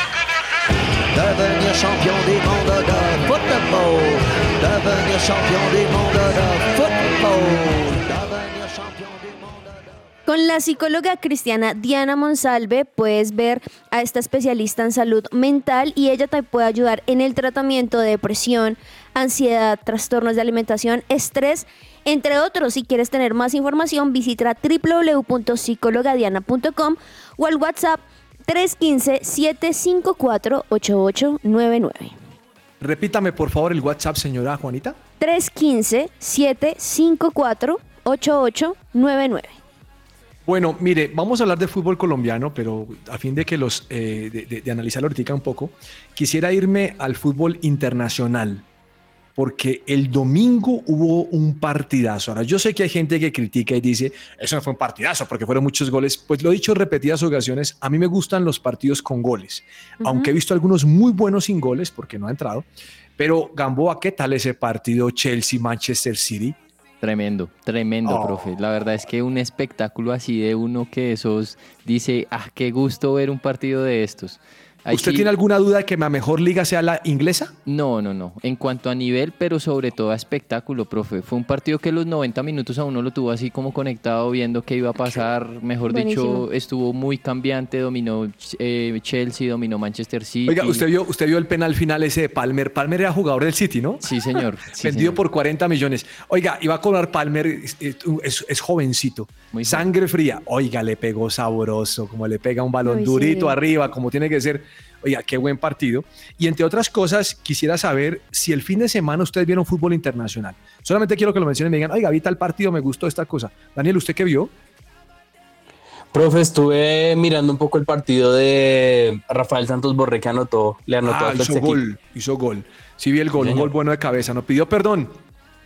Devenir champion du monde de football. Devenir champion du monde de football. Devenir champion du monde de... Con la psicóloga cristiana Diana Monsalve puedes ver a esta especialista en salud mental y ella te puede ayudar en el tratamiento de depresión, ansiedad, trastornos de alimentación, estrés, entre otros. Si quieres tener más información, visita www.psicologadiana.com o al WhatsApp 315-754-8899. Repítame, por favor, el WhatsApp, señora Juanita. 315-754-8899. Bueno, mire, vamos a hablar de fútbol colombiano, pero a fin de que los eh, de, de- de analizarlo ahorita un poco, quisiera irme al fútbol internacional, porque el domingo hubo un partidazo. Ahora, yo sé que hay gente que critica y dice, eso no fue un partidazo porque fueron muchos goles. Pues lo he dicho en repetidas ocasiones, a mí me gustan los partidos con goles, aunque he visto algunos muy buenos sin goles porque no ha entrado. Pero Gamboa, ¿qué tal ese partido Chelsea-Manchester City? Tremendo, tremendo, Oh. profe. La verdad es que un espectáculo así de uno que esos dice, ah, qué gusto ver un partido de estos. ¿Usted tiene alguna duda de que la mejor liga sea la inglesa? No, no, no. En cuanto a nivel, pero sobre todo a espectáculo, profe. Fue un partido que los 90 minutos a uno lo tuvo así como conectado, viendo qué iba a pasar. Mejor Buenísimo. dicho, estuvo muy cambiante. Dominó eh, Chelsea, dominó Manchester City. Oiga, usted vio, usted vio el penal final ese de Palmer. Palmer era jugador del City, ¿no? Sí, señor. Sí, Vendido señor. por 40 millones. Oiga, iba a cobrar Palmer, es, es- es jovencito, Muy joven. sangre fría. Oiga, le pegó sabroso, como le pega un balón Ay, durito sí. arriba, como tiene que ser. Oiga, qué buen partido. Y entre otras cosas, quisiera saber si el fin de semana ustedes vieron fútbol internacional. Solamente quiero que lo mencionen y me digan, oiga, vi tal partido, me gustó esta cosa. Daniel, ¿usted qué vio? Profe, estuve mirando un poco el partido de Rafael Santos Borré que anotó, le anotó Ah, a hizo gol, hizo gol. Sí vi el gol, Sí, un gol bueno de cabeza. No pidió perdón.